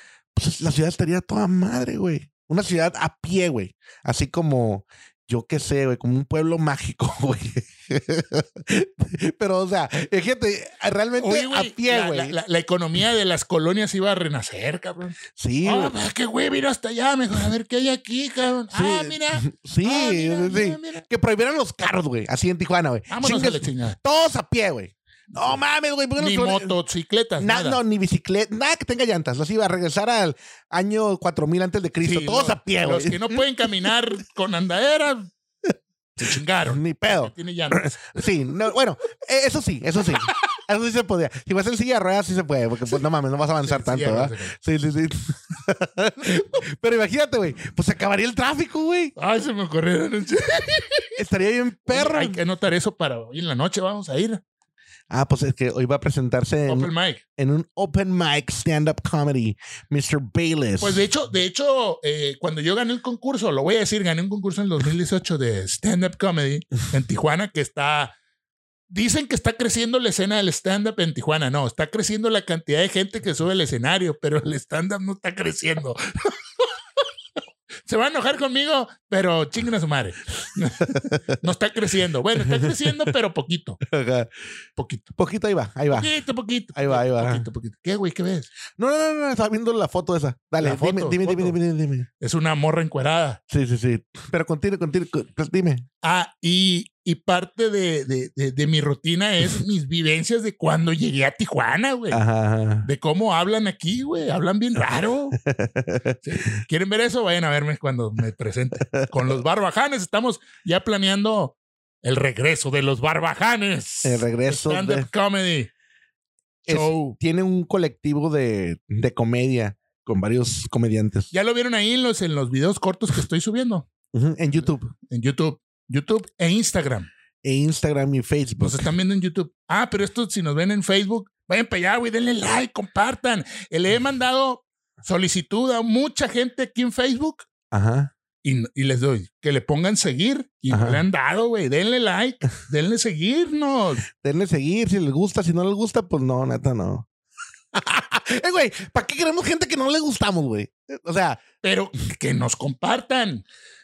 Pues la ciudad estaría toda madre, güey. Una ciudad a pie, güey. Así como, yo qué sé, güey, como un pueblo mágico, güey. Pero, o sea, gente, realmente Oye, a güey, pie, la, la- güey. la- la economía de las colonias iba a renacer, cabrón. Sí, Ah, güey. pues, qué güey, mira hasta allá, mejor a ver qué hay aquí, cabrón. Ah, Sí. mira. sí, ah, mira, sí. mira, mira. Que prohibieran los carros, güey, así en Tijuana, güey. Vámonos a Chingas- la chingada. Todos a pie, güey. No Sí. mames, güey. ¿por qué Ni nos- motocicletas, Na- nada. no, ni bicicleta, nada que tenga llantas. Así va a regresar al año 4000 antes de Cristo. Sí, Todos no, a pie, Los güey. que no pueden caminar con andaderas, se chingaron. Ni pedo. Tiene llantas. Sí, no, bueno, eh, eso sí, eso sí. Eso sí se podía. Si vas en silla de ruedas, sí se puede, porque pues no mames, no vas a avanzar tanto, Sí, ¿verdad? no sé Sí, qué. sí, sí. Pero imagínate, güey, pues se acabaría el tráfico, güey. Ay, se me ocurrió. Estaría bien perro. Hay que anotar eso para hoy en la noche. Vamos a ir. Ah, pues es que hoy va a presentarse en, Open mic. en un open mic stand-up comedy, Mr. Bayless. Pues de hecho, de hecho, eh, cuando yo gané el concurso, lo voy a decir, gané un concurso en el 2018 de stand-up comedy en Tijuana, que está. Dicen que está creciendo la escena del stand-up en Tijuana. No, está creciendo la cantidad de gente que sube al escenario, pero el stand-up no está creciendo. Se va a enojar conmigo, pero chinguen a su madre. No está creciendo. Bueno, está creciendo, pero poquito. Ajá. Poquito. Poquito ahí va, ahí va. Poquito, poquito. Ahí va, ahí va. Poquito, poquito. ¿Qué, güey? ¿Qué ves? No, no, no, no, estaba viendo la foto esa. Dale, La foto, dime, dime, foto. dime, dime, dime. Es una morra encuerada. Sí, sí, sí. Pero contigo, contigo, pues, dime. Ah, y, y parte de, de- de- de mi rutina es mis vivencias de cuando llegué a Tijuana, güey. Ah. Ajá. De cómo hablan aquí, güey. Hablan Ah. bien raro. Sí. ¿Quieren ver eso? Vayan a verme cuando me presente. Con los barbajanes estamos ya planeando el regreso de los barbajanes. El regreso de- Stand-up comedy. Es- Show. Tiene un colectivo de, de comedia con varios comediantes Ya lo vieron ahí en los, en los videos cortos que estoy subiendo Ujú, en YouTube en YouTube. YouTube e Instagram. e Instagram y Facebook. Nos están viendo en YouTube. Ah, pero esto, si nos ven en Facebook, vayan para allá, güey, denle like, compartan. Eh, Le he mandado solicitud a mucha gente aquí en Facebook Ajá. y, y les doy que le pongan seguir y no Ajá. le han dado, güey. Denle like, denle seguirnos. Denle seguir si les gusta, si no les gusta, pues no, neta, no. eh, güey, ¿para qué queremos gente que no le gustamos, güey? O sea, Pero que nos compartan.